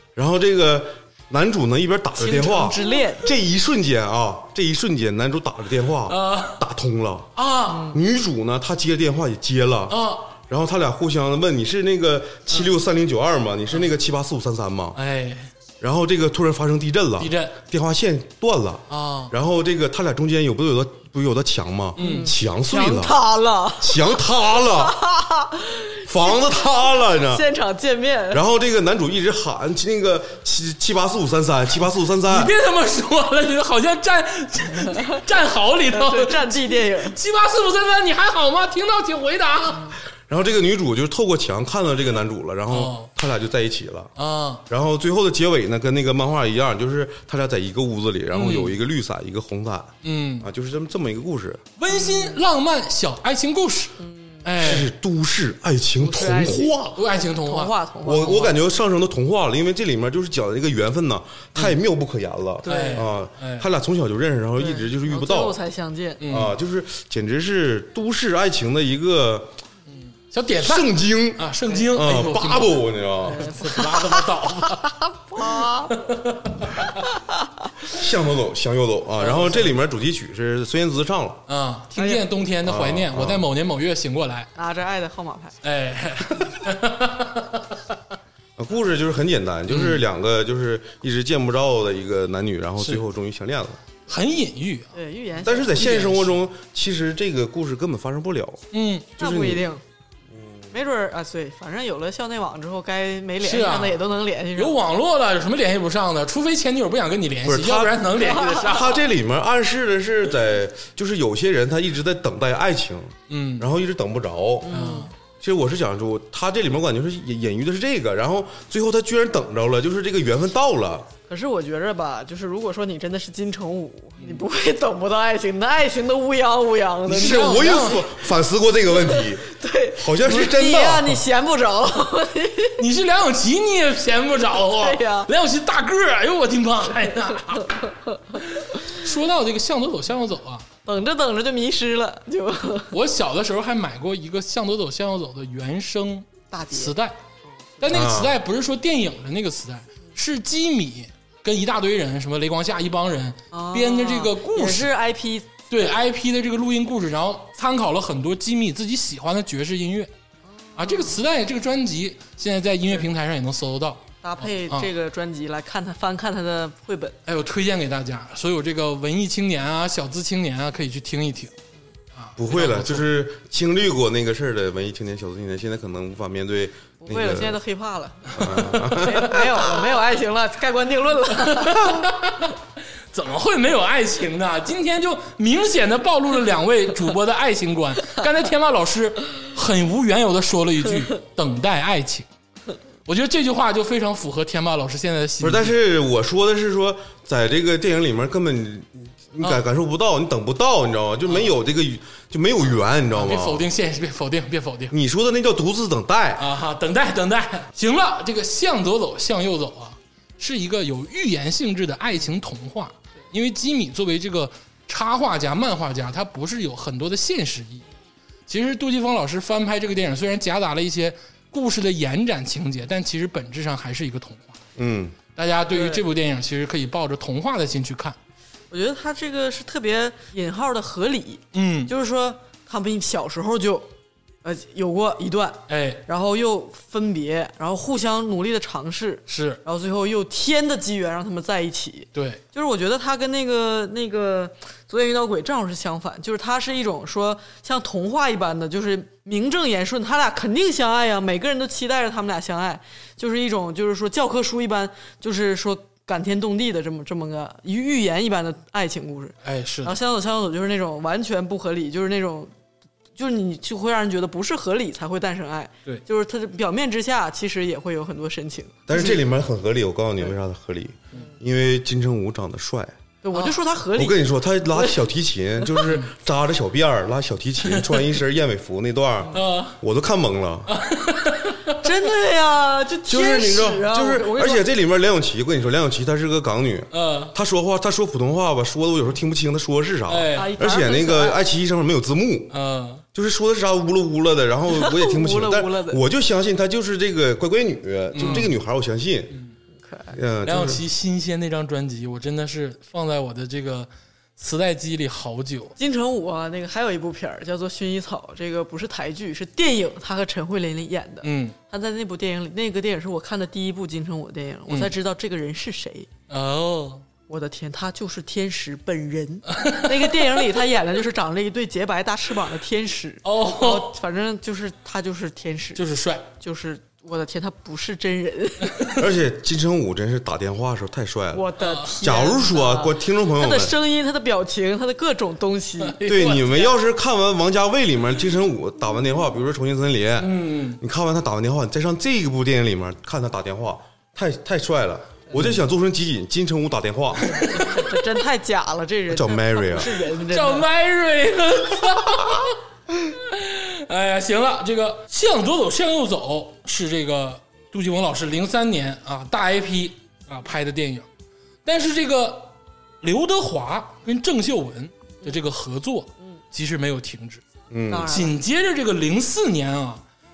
然后这个男主呢一边打着电话，之恋这一瞬间啊，这一瞬间，男主打着电话啊打通了，啊女主呢，她接电话也接了，啊！然啊后他俩互相问你是那个七六三零九二吗？你是那个七八四五三三吗？哎，然后这个突然发生地震了，地震电话线断了啊然后这个他俩中间有不有个不有的墙吗？嗯，墙碎墙了，啊塌 了，墙塌 了，房子塌了，你知道。现场见面，然后这个男主一直喊那个七七八四五三三七八四五三你 三，别他妈说了，你好像 战战壕里头是战地电 影，七八四五三三，你还好吗？听到请回答然后这个女主就透过墙看到这个男主了，然哦后他俩就在一起了。啊然后最后的结尾呢，跟那个漫画一样，就是他俩在一个屋子里，然后有一个绿伞，一个红伞，嗯，啊，就是这么这么一个故事，温馨浪漫小爱情故事，哎，是都市爱情童都市爱情话。爱情童童话童话，我我感觉上升到童话了，因为这里面就是讲的这个缘分呢，太妙不可言了。对啊哎，他俩从小就认识，然后一直就是遇然哦不后最到后才相见，啊，就是简直是都市爱情的一个小典范圣经啊，圣经哎啊呦我听不懂，bubble，你知道吗？拉他妈倒 吧！啊向左走，向右走嗯啊！然后这里面主题曲是孙燕姿唱了，啊，听见冬天的怀嗯念，我在某年某月醒过来。拿着爱的号码牌， 哎，啊故事就是很简单，嗯就是两个就是一直见不着的一个男女，然后最后终于相恋了。嗯很隐喻。啊对，预言，但是在现实生活中，其实这个故事根本发生 不了。嗯，就那是不一你嗯定。没准儿啊，对，反正有了校内网之后，该没联系是啊上的也都能联系上有。网络了，有什么联系不上的？除非前女友不想跟你联不是系，他要不然能联系得上。他这里面暗示的是在，就是有些人他一直在等待爱情，嗯然后一直等不着。嗯其实我是想说，他这里面我感觉是隐隐喻的是这个，然后最后他居然等着了，就是这个缘分到了。可是我觉着吧，就是如果说你真的是金城武，你不会等不到爱情，那爱情都乌泱乌泱的。是，我也反反思过这个问题， 对，好像是真你的。啊呀、你闲不着， 你是梁咏琪，你也嫌不着啊？ 对呀梁咏琪大个儿，哎呦我的妈 呀！说到这个向左走，向右走啊，等着等着就迷失了，就我小的时候还买过一个《向左走，向右走》的原声大姐磁带，但那个磁带不是说电影的那个磁带，是基米跟一大堆人，什么雷光夏一帮人编的这个故哦也事，是 IP 对 IP 的这个录音故事，然后参考了很多基米自己喜欢的爵士音乐。啊，这个磁带、这个专辑现在在音乐平台上也能搜得到。搭配哦啊这个专辑来看他翻看他的绘本，哎，我推荐给大家，所有这个文艺青年啊、小资青年啊，可以去听一听。不会了，就是经历过那个事儿的文艺青年、小资青年，现在可能无法面对不那会了，现在都个。黑 怕了，没没有了，没有爱情了，盖棺定论了。 怎么会没有爱情呢？今天就明显的暴露了两位主播的爱情 观。刚才天霸老师很无缘由的说了一 句“等待爱情”，我觉得这句话就非常符合天霸老师现在的不心境。是，但是我说的是说，在这个电影里面根本你感感受不到，你等不到，你知道吗？就没有这个就没有缘，你知道别否吗？定现实，别否定，别否定你说的那叫独自等待，啊！哈，等待，等待，行了，这个向左走，向右走啊，是一个有寓言性质的爱情童话。因为基米作为这个插画家、漫画家，他不是有很多的现实意义。其实杜琪峰老师翻拍这个电影，虽然夹杂了一些故事的延展情节，但其实本质上还是一个童话。嗯，大家对于对这部电影，其实可以抱着童话的心去看。我觉得他这个是特别引号的合理，嗯，就是说他们小时候就呃有过一段，哎，然后又分别，然后互相努力的尝试，是然后最后又天的机缘让他们在一起。对，就是我觉得他跟那个那个昨天遇到鬼正好是相反，就是他是一种说像童话一般的，就是名正言顺，他俩肯定相爱呀、每个人都期待着他们俩相爱，就是一种就是说教科书一般，就是说感天动地的这么这么个预言一般的爱情故事。哎，是然后的，相左相左就是那种完全不合理，就是那种，就是你就会让人觉得不是合理才会诞生爱，对就是它表面之下其实也会有很多深情。但是这里面很合理。我告诉你为啥它合理，因为金城武长得帅。对，我就说它合理我，跟你说，他拉小提琴，就是扎着小辫儿，拉小提琴，穿一身燕尾服那段儿，啊，我都看懵了。真的呀，就就是天你知使道，啊，就是我我跟而你说嗯且这里面梁咏琪，我跟你说，梁咏琪她是个港女，呃，她说话，她说普通话吧，说的我有时候听不清她说的是啥。啊一哎，反而而且那很个可爱爱奇艺上面没有字幕，嗯，就是说的是啥乌了乌了的，然后我也听不乌 清了。但乌了的嗯我就相信她就是这个乖乖女，就这个女孩，我相信。可爱嗯，梁就咏是琪新鲜那张专辑，我真的是放在我的这个磁带机里好久。金城武啊，那个还有一部片儿叫做《薰衣草》，这个不是台剧，是电影，他和陈慧琳演的。嗯他在那部电影里，那个电影是我看的第一部金城武的电影，嗯我才知道这个人是谁。哦，我的天，他就是天使本 人。那个电影里他演的就是长了一对洁白大翅膀的天使。哦然后反正就是他就是天使，就是 帅，就是我的天，他不是真 人。而且金城武真是打电话的时候太帅了。我的天！假如说啊，观听众朋他友的们，声音、他的表情、他的各种东西， 对你们要是看完王家卫里面金城武打完电话，比如说《重庆森林》，嗯，你看完他打完电话，你再上这一部电影里面看他打电话，太太帅了。我就想做成集锦，金城武打电话哎这真太假了。这人找他 Mary 不 啊，是人，真的找 Mary 了，操！哎呀，行了，这个向左走，向右走是这个杜琪峰老师零三年啊大 IP 啊拍的电影，但是这个刘德华跟郑秀文的这个合作，其实没有停止。嗯当然了紧接着这个零四年啊，